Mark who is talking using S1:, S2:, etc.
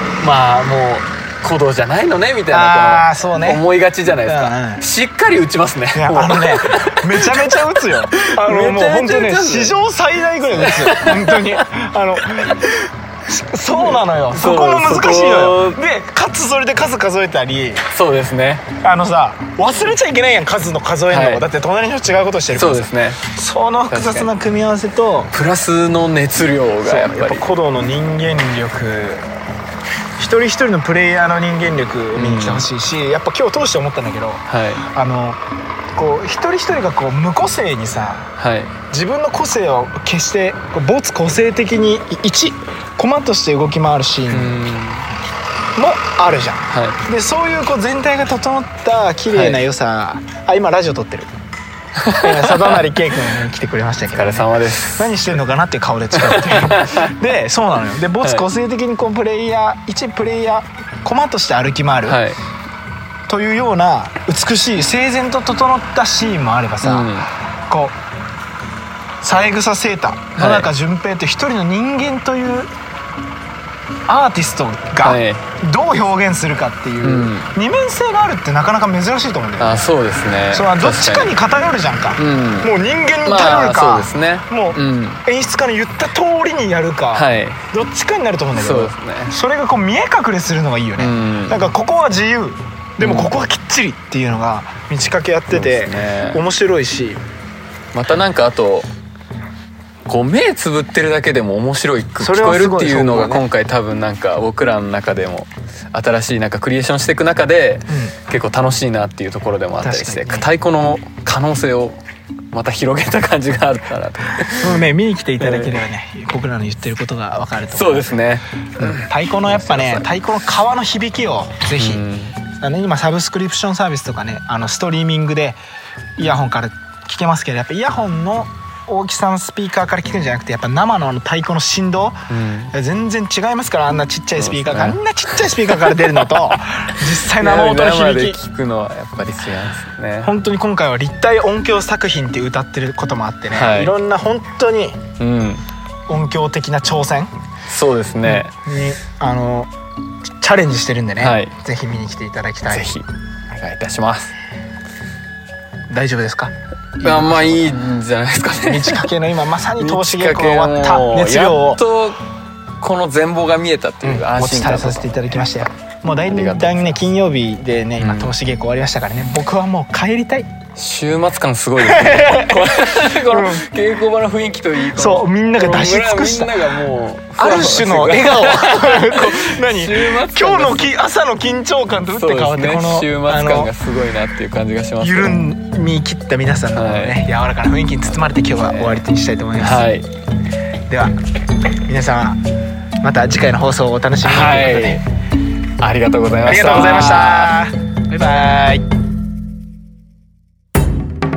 S1: まあもう鼓動じゃないのねみたい
S2: あー
S1: なこ
S2: そうね
S1: 思いがちじゃないですか、
S2: うんうん
S1: しっかり打ちますね
S2: いや
S1: もう
S2: あのねめちゃめちゃ打つよあの
S1: め
S2: も
S1: ち
S2: う
S1: ゃめちゃ
S2: 本当ね
S1: 打つよ
S2: 史上最大ぐらい打つよ本当にあのしそうなのよそ
S1: そう
S2: こも難しいのよ
S1: そ
S2: でかつそれで数数えたり
S1: そうですね
S2: あのさ忘れちゃいけないやん数の数えるのも、
S1: はい
S2: だって隣の人違うことしてるか
S1: そ
S2: ら
S1: う
S2: さ
S1: ですね
S2: その複雑な組み合わせと
S1: プラスの熱量がやっぱり
S2: 鼓動の人間力一人一人のプレイヤーの人間力を見に来てほしいし、やっぱ今日通して思ったんだけど
S1: はい
S2: あのこう一人一人がこう無個性にさ
S1: はい
S2: 自分の個性を決してこう没個性的に1コマとして動き回るシー
S1: うー
S2: ン
S1: ん
S2: もあるじゃん、
S1: は
S2: でそういうこう全体が整った綺麗な良さ、あ今ラジオ撮ってる今佐田成圭君が来てくれましたけ
S1: いお
S2: ど、
S1: 疲 れ様です
S2: 何してんのかなって いう顔で近づいてでそうなのよで没個性的にこうプレイヤー1プレイヤー駒として歩き回る、
S1: はい
S2: というような美しい整然と整ったシーンもあればさ、こう三枝聖太野中淳平という一人の人間というアーティストが
S1: はい
S2: どう表現するかっていう、
S1: うん
S2: 二面性があるってなかなか珍しいと思うんだよね
S1: あそうですね
S2: それはどっちかに偏るじゃんか
S1: 確かにうん
S2: もう人間に
S1: ま
S2: 頼
S1: あ
S2: る
S1: そう
S2: か
S1: で、すね
S2: もう
S1: うん
S2: 演出家の言った通りにやるか、
S1: はい
S2: どっちかになると思うんだけ
S1: そう
S2: ど
S1: ですね
S2: それがこう見え隠れするのがいいよね、
S1: うん
S2: なんかここは自由でも
S1: うん
S2: ここはきっちりっていうのが道かけやってて、
S1: そうですね
S2: 面白いし
S1: またなんかあとこう目つぶってるだけでも面白いく
S2: それ
S1: 聞こ
S2: は
S1: え
S2: す
S1: る
S2: ごい
S1: っていうのが
S2: そうだね
S1: 今回多分なんか僕らの中でも新しいなんかクリエーションしていく中で結構楽しいなっていうところでもあったりして
S2: 確
S1: 太鼓の可能性をまた広げた感じがあるか なと
S2: もうね見に来ていただければね、僕らの言ってることが分かると思う
S1: そうですね
S2: うん太鼓のやっぱね太鼓の革の響きをぜひ、
S1: うん
S2: あのね今サブスクリプションサービスとかねあのストリーミングでイヤホンから聞けますけどやっぱイヤホンの大きさのスピーカーから聞くんじゃなくてやっぱ生のあの太鼓の振動、全然違いますからあんなちっちゃいスピーカーから、
S1: そうですね
S2: あんなちっちゃいスピーカーから出るのと 実際生音の
S1: 生
S2: 響
S1: で
S2: き
S1: 聞くのはやっぱり違いますね
S2: 本当に今回は立体音響作品って歌ってることもあってね、
S1: はい
S2: いろんな本当に
S1: うん
S2: 音響的な挑戦
S1: そうですね
S2: にあのチャレンジしてるんでね、
S1: はい
S2: ぜひ見に来ていただきたい
S1: ぜひお願いいたします
S2: 大丈夫ですか
S1: あんまあいいんじゃないですかね
S2: 道かけの今まさに投資稽
S1: 道
S2: 古が終わっ
S1: 掛けも
S2: た熱量
S1: や
S2: を
S1: っとこの全貌が見えたって
S2: うん
S1: い
S2: お
S1: う安
S2: 伝
S1: 心感
S2: え
S1: と
S2: させていただきましたよもうだい
S1: ありがとうござ
S2: だ
S1: い
S2: い
S1: ます
S2: ね金曜日でね今
S1: うん
S2: 投資稽古終わりましたからね、僕はもう帰りたい
S1: 週末感すごいで すねこのこの稽古場の雰囲気といいこの
S2: そうみんなが出し尽くした
S1: みんながもう
S2: ある種の笑顔こ う何
S1: 週末感が
S2: 今日のき朝の緊張感と打って変わ
S1: そ
S2: っ
S1: う
S2: て、
S1: です
S2: こ
S1: ね
S2: の
S1: 週末
S2: あ
S1: 感
S2: の
S1: がすごいなっていう感じがします
S2: 緩み切った皆さんの、ね
S1: はい
S2: 柔らかな雰囲気に包まれて今日は終わりにしたいと思います、
S1: はい
S2: では皆様また次回の放送をお楽しみにということで、
S1: はいありがとうござい
S2: あ
S1: ま
S2: り
S1: し
S2: がと
S1: た
S2: うございましたバイバイ